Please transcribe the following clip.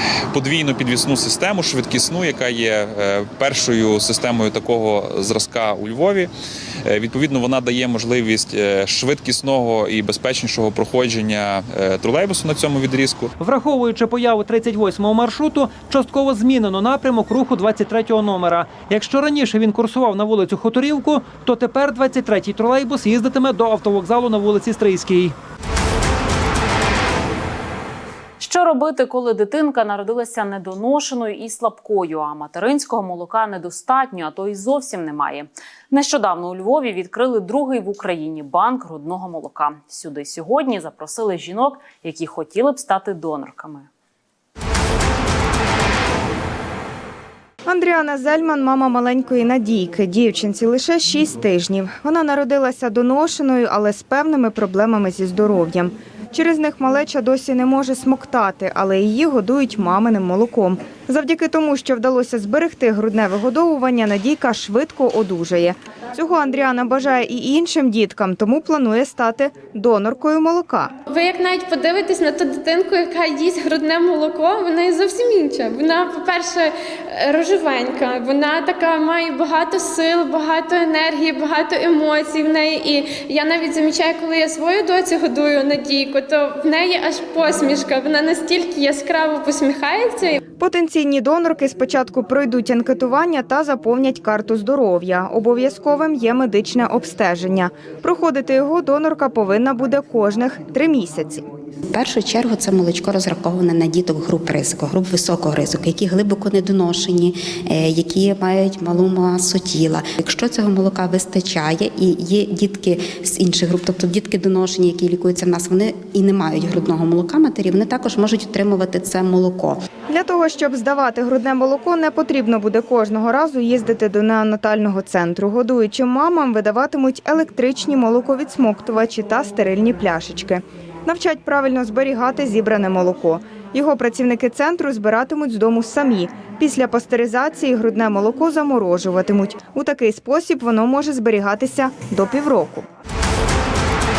подвійну підвісну систему швидкісну, яка є е, першою системою такого зразка у Львові. Е, Відповідно, вона дає можливість швидкісного і безпечнішого проходження тролейбусу на цьому відрізку. Враховуючи появу 38-го маршруту, частково змінено напрямок руху 23-го номера. Якщо раніше він курсував на вулицю Хуторівку, то тепер 23-й тролейбус їздитиме до автовокзалу на вулиці Стрийській. Що робити, коли дитинка народилася недоношеною і слабкою, а материнського молока недостатньо, а то й зовсім немає. Нещодавно у Львові відкрили другий в Україні банк грудного молока. Сюди сьогодні запросили жінок, які хотіли б стати донорками. Андріана Зельман, мама маленької Надійки. Дівчинці лише 6 тижнів. Вона народилася доношеною, але з певними проблемами зі здоров'ям. Через них малеча досі не може смоктати, але її годують маминим молоком. Завдяки тому, що вдалося зберегти грудне вигодовування, Надійка швидко одужає. Цього Андріана бажає і іншим діткам, тому планує стати доноркою молока. Ви як навіть подивитесь на ту дитинку, яка їсть грудне молоко, вона є зовсім інша. Вона, по-перше, рожевенька, вона така має багато сил, багато енергії, багато емоцій в неї. І я навіть замічаю, коли я свою доцю годую Надійку, то в неї аж посмішка. Вона настільки яскраво посміхається. Потенційні донорки спочатку пройдуть анкетування та заповнять карту здоров'я. Обов'язковим є медичне обстеження. Проходити його донорка повинна буде кожних три місяці. В першу чергу це молочко розраховане на діток груп ризику, груп високого ризику, які глибоко недоношені, е, які мають малу масу тіла. Якщо цього молока вистачає і є дітки з інших груп, тобто дітки доношені, які лікуються в нас, вони і не мають грудного молока матері, вони також можуть отримувати це молоко. Для того, щоб здавати грудне молоко, не потрібно буде кожного разу їздити до неонатального центру. Годуючим мамам видаватимуть електричні молоковідсмоктувачі та стерильні пляшечки. Навчать правильно зберігати зібране молоко. Його працівники центру збиратимуть з дому самі. Після пастеризації грудне молоко заморожуватимуть. У такий спосіб воно може зберігатися до півроку.